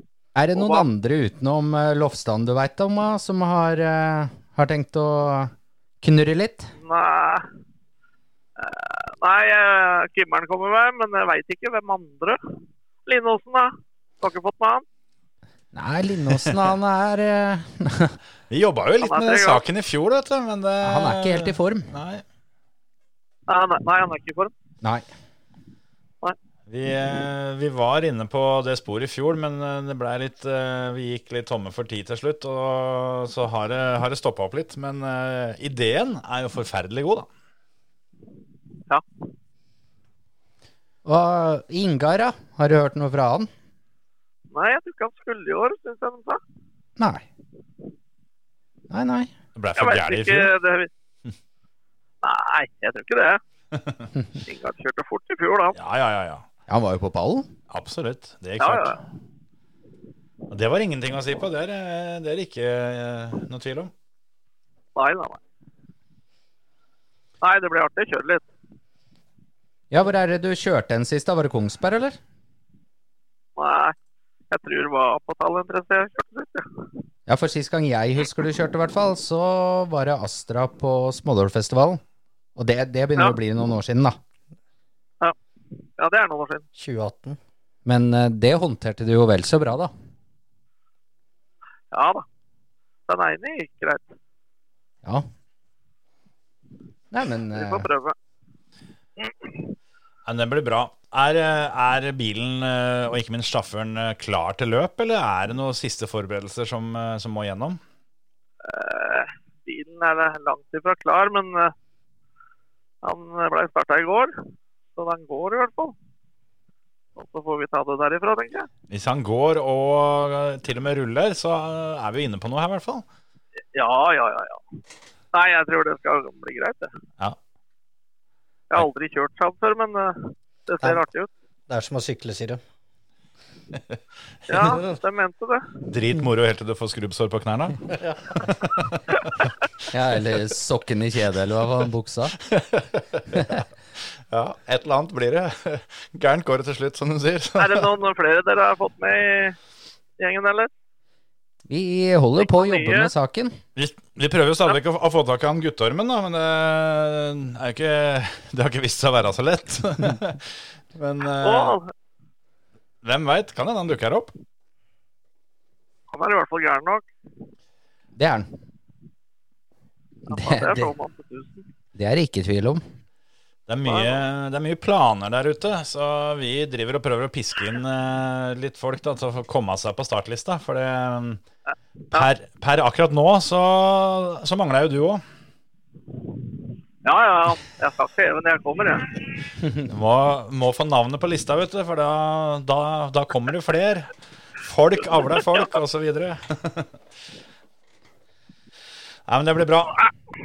Er det Og noen hva- andre utenom eh, Lofstad du veit om, da, som har, eh, har tenkt å knurre litt? Nei, Eh, nei eh, Kimmeren kommer med, men jeg veit ikke hvem andre. Linåsen, da? Har ikke fått med han? Nei, Lindåsen, han er eh, Vi jobba jo litt Han er med den tre ganger. saken i fjor, vet du, men det Han er ikke helt i form. Nei. Nei, nei, nei, han er ikke i form. Nei. Vi, eh, vi var inne på det sporet i fjor, men eh, det ble litt, eh, vi gikk litt tomme for tid til slutt. Og så har det, har det stoppa opp litt. Men eh, ideen er jo forferdelig god, da. Og Ingar, da? Har du hørt noe fra han? Nei, jeg tror ikke han skulle i år, syns jeg de sa. Nei. Nei, nei. Det ble Jeg for vet gærent i ikke fjor. det Nei, jeg tror ikke det. Ingard kjørte fort i fjor, da. Ja, ja, ja, ja. Han var jo på pallen. Absolutt. Det gikk Ja, fort. ja. Og Det var ingenting å si på. Det er eh, det er ikke eh, noe tvil om. Nei, nei, nei. Nei, det blir artig å kjøre litt. Ja, hvor er det du kjørte den sist? da? Var det Kongsberg, eller? Nei, jeg tror det var på talentrest jeg kjørte litt. ja. Ja, for sist gang jeg husker du kjørte, i hvert fall, så var det Astra på Smådålfestivalen. Og det, det begynner Ja. å bli noen år siden, da. Ja, det er noen år siden. 2018. Men eh, det håndterte du jo vel så bra, da. Ja da. Den ene gikk greit. Ja. Nei, men Vi eh, får prøve. Men det blir bra. Er, eh, er bilen eh, og ikke minst sjåføren eh, klar til løp, eller er det noen siste forberedelser som, eh, som må gjennom? Eh, bilen er langt ifra klar, men eh, han ble starta i går. Så den går i hvert fall. Og så får vi ta det derifra, tenker jeg. Hvis han går og eh, til og med ruller, så eh, er vi jo inne på noe her, i hvert fall. Ja, ja, ja. ja. Nei, jeg tror det skal bli greit, det. Ja. Jeg har aldri kjørt sånn før, men eh, det ser Ja. artig ut. Det er som å sykle, sier de. Ja, de mente det. Drit moro helt til du får skrubbsår på knærne. Ja, eller sokken i kjedet, eller hva var buksa? Ja, et eller annet blir det. Gærent går det til slutt, som du sier. Er det noen flere dere har fått med i gjengen, eller? Vi holder på å jobbe mye. med saken. Vi, vi prøver jo stadig vekk å, å få tak i han guttormen, da, men det, er jo ikke, det har ikke vist seg å være så lett. men eh, Å, hvem veit? Kan hende han dukker opp. han er i hvert fall gæren nok. Det er den. Ja, Det, det er det, sånn til tusen. det er det ikke tvil om. Det er, mye, det er mye planer der ute, så vi driver og prøver å piske inn eh, litt folk da, til å få komme seg på startlista. For det, eh, per, per akkurat nå så, så mangler jo du òg. Ja, ja. Jeg skal ikke heve når jeg kommer, jeg. Må, må få navnet på lista, vet du, for da, da, da kommer det flere. Folk avler folk, osv. Nei, men det blir bra.